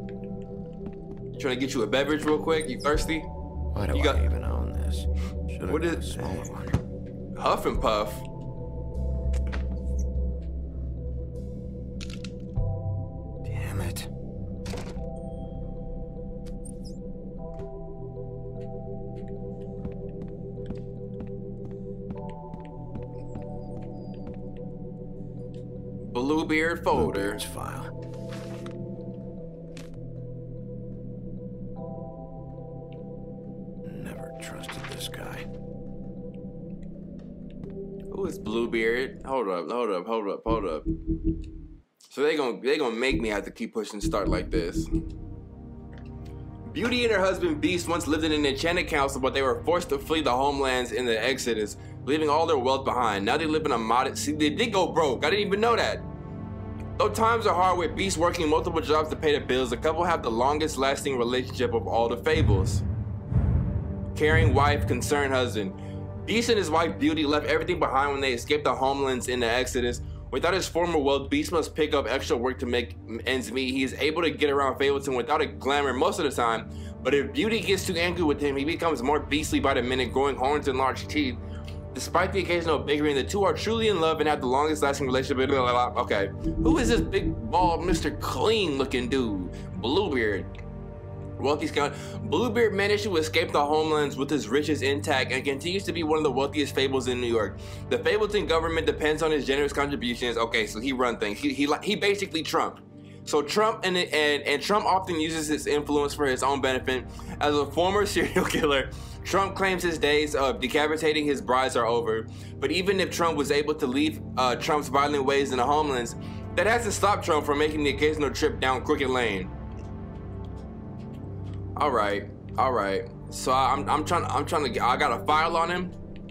Trying to get you a beverage real quick? You thirsty? Why do You I got- even own this? Should What a smaller one. Huff and Puff. Damn it. Bluebeard folder. Bluebeard's file. Bluebeard? Hold up, hold up, hold up, hold up. So they gonna they gonna make me have to keep pushing start like this. Beauty and her husband Beast once lived in an enchanted castle, but they were forced to flee the homelands in the Exodus, leaving all their wealth behind. Now they live in a modest. See, they did go broke. I didn't even know that. Though times are hard with Beast working multiple jobs to pay the bills, the couple have the longest lasting relationship of all the fables. Caring wife, concerned husband. Beast and his wife Beauty left everything behind when they escaped the homelands in the Exodus. Without his former wealth, Beast must pick up extra work to make ends meet. He is able to get around Fabletown without a glamour most of the time, but if Beauty gets too angry with him, he becomes more beastly by the minute, growing horns and large teeth. Despite the occasional bickering, the two are truly in love and have the longest lasting relationship. Blah, blah, blah. Okay, who is this big bald Mr. Clean looking dude? Bluebeard. Wealthy scout, Bluebeard managed to escape the homelands with his riches intact and continues to be one of the wealthiest fables in New York. The Fabletown government depends on his generous contributions. Okay, so he run things. He he he basically Trump. So Trump and, and and Trump often uses his influence for his own benefit. As a former serial killer, Trump claims his days of decapitating his brides are over. But even if Trump was able to leave uh, Trump's violent ways in the homelands, that hasn't stopped Trump from making the occasional trip down crooked lane. All right, all right. So I'm I'm trying I'm trying to get I got a file on him.